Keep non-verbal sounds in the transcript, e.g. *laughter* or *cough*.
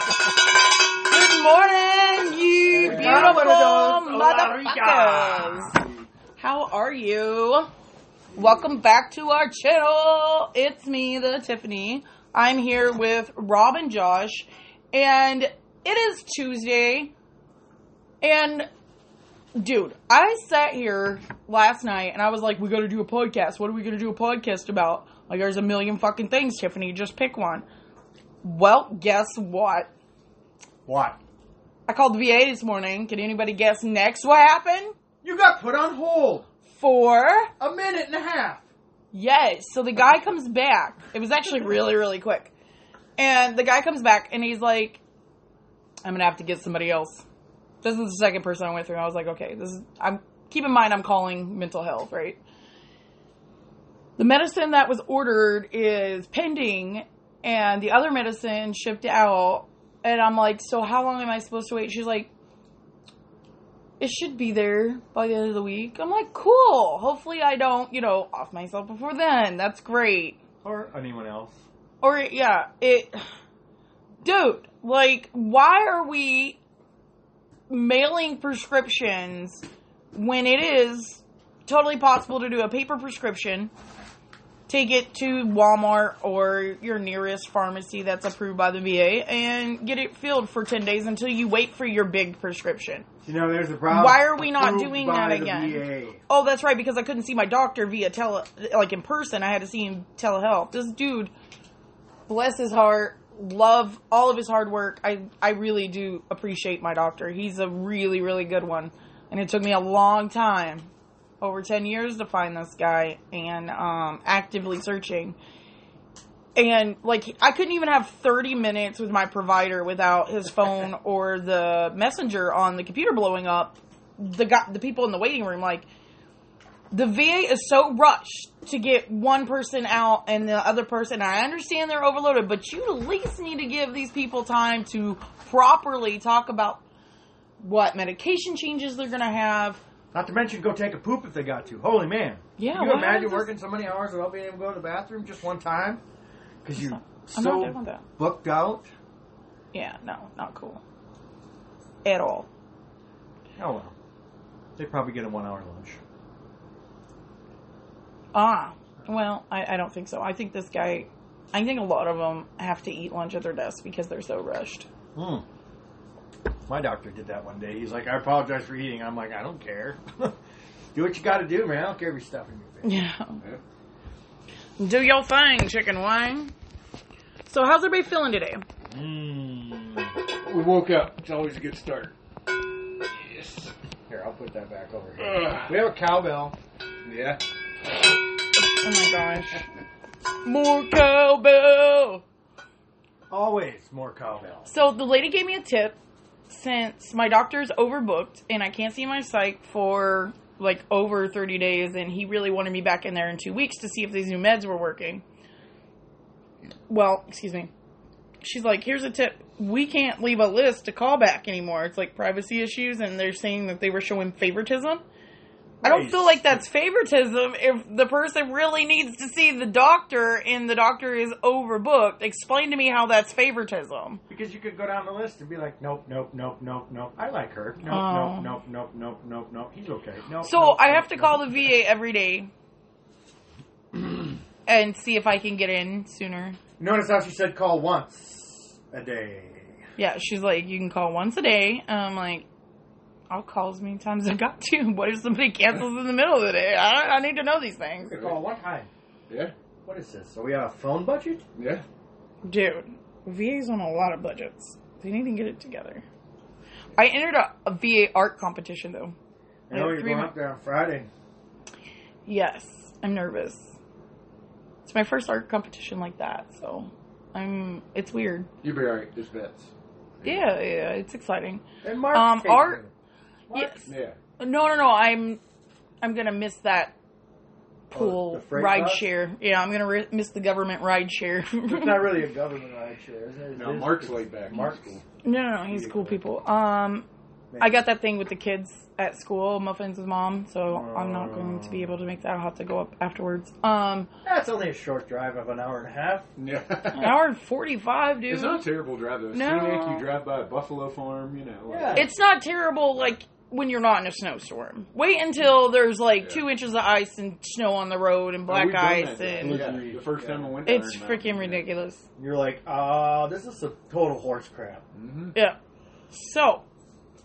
yeah. Good morning, you Hey. beautiful Vámonos, hola, motherfuckers. How are you? Welcome back to our channel. It's me, the Tiffany. I'm here with Rob and Josh, and it is Tuesday. And dude, I sat here last night and I was like, we gotta do a podcast. What are we gonna do a podcast about? Like, there's a million fucking things, Tiffany. Just pick one. Well, guess what? What? I called the VA this morning. Can anybody guess next what happened? You got put on hold. For A minute and a half. yes, so the guy comes back. It was actually really really quick, and the guy comes back and he's like, "I'm gonna have to get somebody else." This is the second person I went through. I was like, "Okay, this is." I'm keep in mind I'm calling mental health, right? The medicine that was ordered is pending, and the other medicine shipped out. And I'm like, "So how long am I supposed to wait?" She's like, it should be there by the end of the week. I'm like, cool. Hopefully, I don't, you know, off myself before then. That's great. Or anyone else. Or, yeah, it. Dude, like, why are we mailing prescriptions when it is totally possible to do a paper prescription, take it to Walmart or your nearest pharmacy that's approved by the VA, and get it filled for 10 days until you wait for your big prescription? You know, there's a problem. Why are we not Approved doing by that the again? VA. Oh, that's right, because I couldn't see my doctor via tele, like in person. I had to see him telehealth. This dude, bless his heart, love all of his hard work. I, I really do appreciate my doctor. He's a really, really good one. And it took me a long time, over 10 years to find this guy and, um, actively searching. And like, I couldn't even have 30 minutes with my provider *laughs* without his phone or the messenger on the computer blowing up. The guy, the people in the waiting room, like, the VA is so rushed to get one person out and the other person. I understand they're overloaded, but you at least need to give these people time to properly talk about what medication changes they're going to have. Not to mention, go take a poop if they got to. Holy man. Yeah, Can you why imagine is this- working so many hours without being able to go to the bathroom just one time? Because you're I'm not down with so that. booked out. Yeah, no, not cool at all. Oh well. They probably get a one hour lunch. Ah, well, I, I don't think so. I think this guy, I think a lot of them have to eat lunch at their desk because they're so rushed. Hmm. My doctor did that one day. He's like, I apologize for eating. I'm like, I don't care. *laughs* do what you got to do, man. I don't care if you're stuffing your face. Yeah. Do your thing, chicken wing. So, how's everybody feeling today? Mm. Hmm. We woke up. It's always a good start. Yes. Here, I'll put that back over here. Ugh. We have a cowbell. Yeah. Oh my gosh. More cowbell. Always more cowbells. So the lady gave me a tip since my doctor's overbooked and I can't see my psych for like over 30 days and he really wanted me back in there in 2 weeks to see if these new meds were working. Well, excuse me. She's like, "Here's a tip. We can't leave a list to call back anymore. It's like privacy issues and they're saying that they were showing favoritism." I don't Right. feel like that's favoritism if the person really needs to see the doctor and the doctor is overbooked. Explain to me how that's favoritism. Because you could go down the list and be like, nope, nope, nope, nope, nope. I like her. Nope, nope, Oh. nope, nope, nope, nope, nope. He's okay. Nope, So nope, I have to nope, call nope. the VA every day *clears throat* and see if I can get in sooner. Notice how she said call once a day. Yeah, she's like, you can call once a day. And I'm like, I'll call as many times as I got to. What if somebody cancels in the middle of the day? I, I need to know these things. We could call one time. Yeah. What is this? So we have a phone budget? Yeah. Dude, VA's on a lot of budgets. They need to get it together. I entered a, a VA art competition though. I know Yeah, you're three going mon- up there on Friday. Yes, I'm nervous. It's my first art competition like that, so I'm. It's weird. You'll be alright. Just bets. Yeah, yeah, it's exciting. And Mark. Um, art- Yes. Yeah. No, no, no. I'm I'm gonna miss that pool Oh, the freight ride bus? share. Yeah, I'm gonna re- miss the government ride share. *laughs* *laughs* It's not really a government ride share, isn't it? No, It is- *laughs* Mark's laid back. Mark's He's cool. No, no, no, he's cool people. Um, I got that thing with the kids at school, Muffin's his mom, so I'm not going to be able to make that. I'll have to go up afterwards. Um, That's only a short drive of an hour and a half. an Yeah. hour and 45, dude. It's not a terrible drive though. It's No. Scenic, you drive by a buffalo farm, you know. Like, Oh, Yeah. It's not terrible, like, when you're not in a snowstorm. Wait until there's, like, Yeah. two inches of ice and snow on the road and black we've done that, ice, though. and yeah, the first time I went. uh, it's freaking ridiculous. You're like, ah, this is a total horse crap. Mm-hmm. Yeah. So,